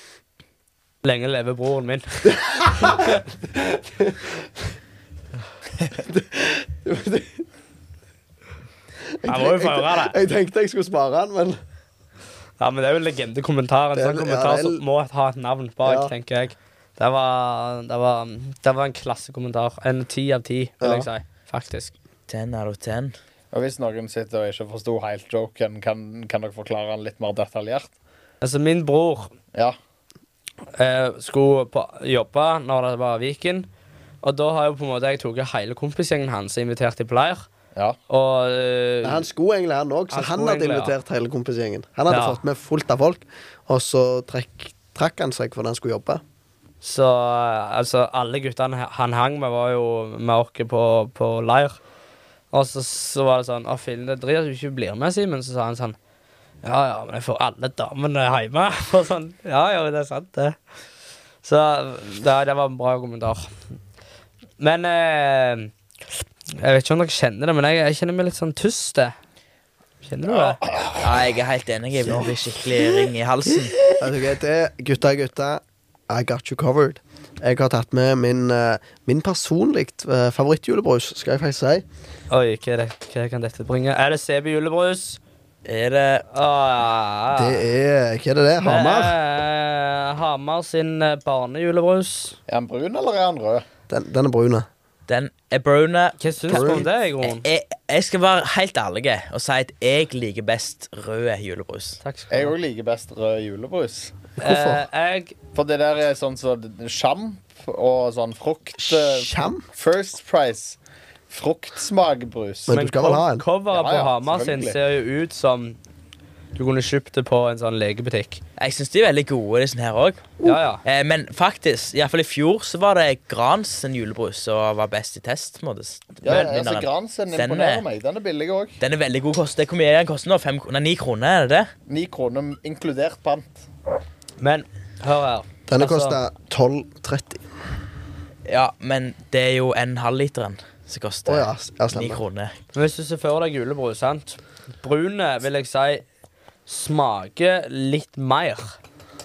Lenge leve broren min. Jeg må jo få høre det. Jeg tenkte jeg skulle spare han, men Ja, men det er jo en legendekommentar. En Det er- sånn ja, kommentar det er- som må ha et navn bak, Ja. tenker jeg. Det var, det, var, det var en klassekommentar. En ti av ti, vil Ja. jeg si. Faktisk. Ten out of ten. Og hvis noen sitter og ikke forsto helt joken, kan, kan dere forklare den litt mer detaljert? Altså, min bror Ja. eh, skulle på, jobbe når det var Viken. Og da har jo på en måte jeg tatt hele kompisgjengen hans og invitert dem på leir. ja. Og eh, han skulle egentlig, han òg, så Han han, skulle hadde egentlig, ja. invitert hele kompisgjengen. Han hadde Ja. fått med fullt av folk, og så trekk, trakk han seg fordi han skulle jobbe. så eh, altså, alle guttene he- han hang med, var jo med oss på, på leir. Og så, så var det sånn Å, fillen, det driter du ikke blir med, Simen. Så sa han sånn Ja, ja, men jeg får alle damene hjemme. Og sånn. Ja, ja, det er sant, det. Så det, det var en bra kommentar. Men eh, Jeg vet ikke om dere kjenner det, men jeg, jeg kjenner meg litt sånn tust. jeg. Kjenner du det? Ja, jeg er helt enig. Jeg blir skikkelig ring i halsen. Vet du hva det er? Gutta, gutta, I got you covered. Jeg har tatt med min, eh, min personlig eh, favorittjulebrus, skal jeg faktisk si. Oi, hva, er det, hva kan dette bringe? Er det CB julebrus? Er det Ah, Det er Hva er det det? er? Hamar? Eh, Hamar sin eh, barnejulebrus. Er han brun, eller er han rød? Den, den er brune. den Ebrona Hva syns du om det, Jon? jeg, jeg skal være helt ærlig og si at jeg liker best rød julebrus. Takk skal Jeg du ha. òg liker best rød julebrus. Hvorfor? Eh, jeg, For det der er sånn som sjamp og sånn frukt... eh, Kjam? First Price. Fruktsmakbrus. Men du skal vel ha en? Coveret Ja, på ja, Hamar sin selvfølgelig. ser jo ut som du kunne kjøpt det på en sånn legebutikk. Jeg syns de er veldig gode, disse her òg. Ja, ja. Eh, men faktisk, iallfall i fjor, så var det Grans sin julebrus som var best i test. på en måte. Ja, Men- altså, vinneren. Gransen Den er- imponerer meg. Den er billig òg. Den er veldig god kost. Det er Hvor mye er den koster nå? Fem kroner? Nei, Ni kroner, er det det? Ni kroner inkludert pant. Men hør her. Denne Altså, koster 12,30. Ja, men det er jo en halvliteren som koster Å ja, ja, ni stemmer. kroner. Hvis du ser for deg julebrus, sant Brune vil jeg si smaker litt mer.